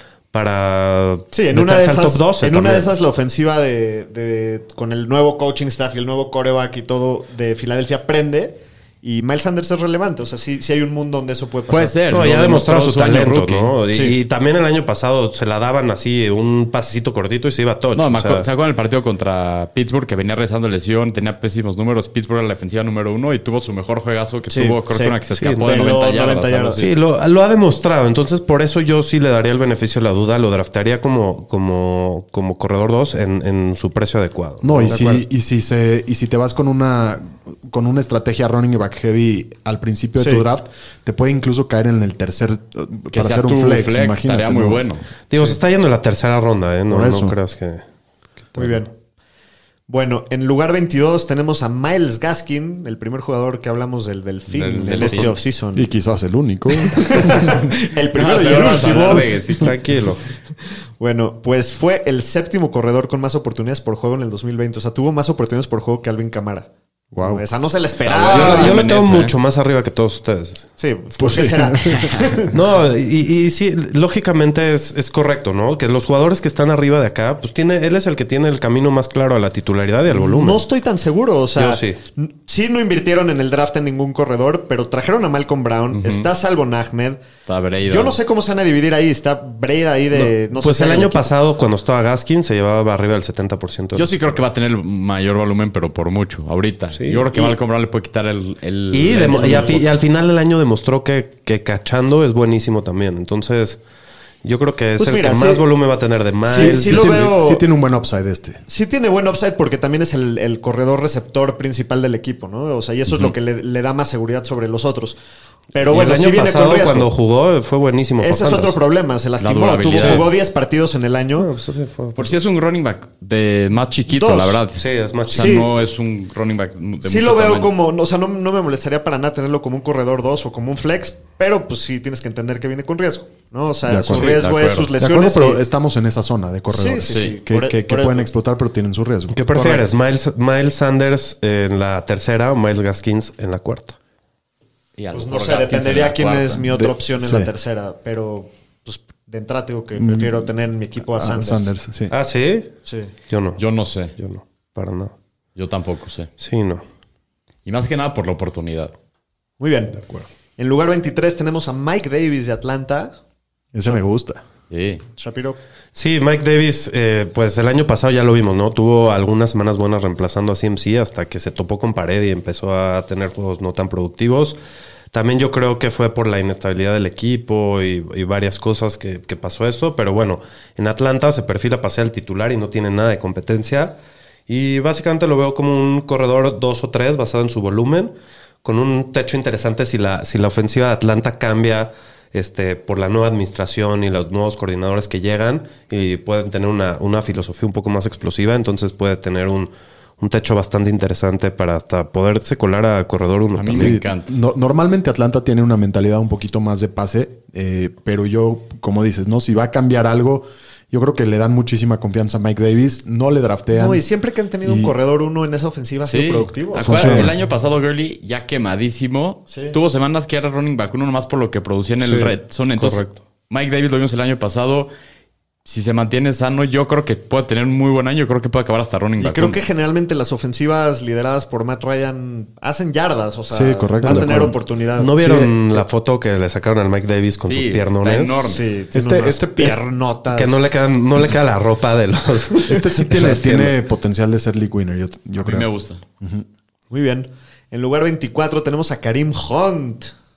para Sí, en una de meterse al esas, top 12 en una de también. esas la ofensiva de, de- con el nuevo coaching staff y el nuevo coreback y todo de Filadelfia prende y Miles Sanders es relevante, o sea, sí, sí hay un mundo donde eso puede pasar. Puede ser. No, Lo ya ha demostrado su año talento, rookie. ¿no? Y, Sí. y también el año pasado se la daban así, un pasecito cortito y se iba a touch. No, o me sea, acuerdo- ¿se acuerdan el partido contra Pittsburgh que venía rezando lesión? Tenía pésimos números. Pittsburgh era la defensiva número uno y tuvo su mejor juegazo que Sí, tuvo, creo sí, que una que se sí, escapó de de 90 los yardas. 90 algo yardas. así. Sí, lo, lo ha demostrado. Entonces, por eso yo sí le daría el beneficio de la duda. Lo draftearía como, como, como corredor 2 en, en su precio adecuado. No, y ¿De acuerdo? si, y si se, y si te vas con una con una estrategia running back heavy al principio de Sí. tu draft, te puede incluso caer en el tercer eh, Que para sea hacer un tu flex, flex, imagínate. estaría muy ¿no? bueno. Digo, se está yendo en la tercera ronda, ¿eh? No, Por no eso. creas que. Muy bien. Bueno, en lugar 22 tenemos a Miles Gaskin, el primer jugador que hablamos del Delfín Del- del, del este fin. offseason. Y quizás el único. El primero No, y se el van a último. hablar de- sí. Tranquilo. Bueno, pues fue el séptimo corredor con más oportunidades por juego en el 2020. O sea, tuvo más oportunidades por juego que Alvin Camara. Wow. Esa no se la esperaba. Está bueno. yo lo en tengo esa, ¿eh? mucho más arriba que todos ustedes. Sí, pues ¿qué será? No, y, y sí, lógicamente es, es correcto, ¿no? Que los jugadores que están arriba de acá, pues tiene, él es el que tiene el camino más claro a la titularidad y al volumen. No estoy tan seguro. O sea, Yo sí. n- sí no invirtieron en el draft en ningún corredor, pero trajeron a Malcolm Brown. Está Salvon Ahmed. Está Brady. Yo no sé cómo se van a dividir ahí. Está Breda ahí de. No, sé pues si el hay año equipo. pasado, cuando estaba Gaskin, se llevaba arriba del 70%. de- Yo sí creo que va a tener mayor volumen, pero por mucho, ahorita. Yo creo que Malcolm Brown le puede quitar el... el- y, el- demo- el- y al, fi- y al final del año demostró que, que cachando es buenísimo también. Entonces, yo creo que es Pues el mira, que sí. más volumen va a tener de más. Sí, sí lo tiene- veo. sí tiene un buen upside este. Sí tiene buen upside porque también es el, el corredor receptor principal del equipo, ¿no? O sea, y eso es lo que le, le da más seguridad sobre los otros. Pero bueno, el sí año viene pasado, con riesgo. cuando jugó, fue buenísimo. para Ese es Sanders. otro problema, se lastimó. La Tuvo, durabilidad. jugó 10 partidos en el año. Pues, sí, fue- Por si es un running back de más chiquito, Dos. la verdad. Sí, es más O sea, chiquito. no es un running back de sí mucho lo veo tamaño. como, o sea, no, no me molestaría para nada tenerlo como un corredor 2 o como un flex, pero pues sí tienes que entender que viene con riesgo, ¿no? O De sea, acuerdo. su Sí, riesgo de es acuerdo. sus De acuerdo, lesiones. pero y- estamos en esa zona de corredores. Sí, sí, sí. Que, Por- e- que- que por- pueden explotar, pero tienen su riesgo. ¿Qué prefieres, Miles, Miles Sanders en la tercera o Miles Gaskins en la cuarta? Y a lo Pues no mejor sé, Gaskins en dependería la quién cuarta. es mi otra De- opción en sí. la tercera, pero pues de entrada digo que prefiero tener en mi equipo a Ah, Sanders. Sanders, sí. Ah, sí. Sí. Yo no. Yo, Yo no sé. no. Para nada. Yo tampoco sé. Sí, no. Y más que nada por la oportunidad. Muy bien. De acuerdo. En lugar 23 tenemos a Mike Davis de Atlanta. Ese me gusta. Sí. Shapiro. Sí, Mike Davis, eh, pues el año pasado ya lo vimos, ¿no? Tuvo algunas semanas buenas reemplazando a CMC hasta que se topó con pared y empezó a tener juegos no tan productivos. También yo creo que fue por la inestabilidad del equipo y, y varias cosas que, que pasó esto, pero bueno, en Atlanta se perfila para ser el titular y no tiene nada de competencia. Y básicamente lo veo como un corredor 2 o 3 basado en su volumen, con un techo interesante si la, si la ofensiva de Atlanta cambia este, por la nueva administración y los nuevos coordinadores que llegan y pueden tener una, una filosofía un poco más explosiva, entonces puede tener un, un techo bastante interesante para hasta poderse colar a corredor 1. A mí me Sí, encanta. no- normalmente Atlanta tiene una mentalidad un poquito más de pase, eh, pero yo, como dices, no, si va a cambiar algo, yo creo que le dan muchísima confianza a Mike Davis, no le draftean. No, y siempre que han tenido un Y- corredor uno en esa ofensiva ha sido Sí. productivo. Acuérdate, Funciona. el año pasado Gurley ya quemadísimo. Sí. Tuvo semanas que era running back uno nomás por lo que producía en el Sí, red zone. Entonces, correcto. Mike Davis lo vimos el año pasado. Si se mantiene sano, yo creo que puede tener un muy buen año. Yo creo que puede acabar hasta running Y back. creo uno. que generalmente las ofensivas lideradas por Matt Ryan hacen yardas, o sea, Sí, correcto, van a de tener acuerdo. oportunidad. ¿No vieron la foto que le sacaron al Mike Davis con Sí, sus está piernones? enorme. Sí, tiene Este- unas este- piernotas. Que no le, quedan, no le queda la ropa de los... Este sí de tiene, las tiene potencial de ser league winner, yo, yo A mí creo. me gusta. Muy bien. En lugar 24 tenemos a Karim Hunt.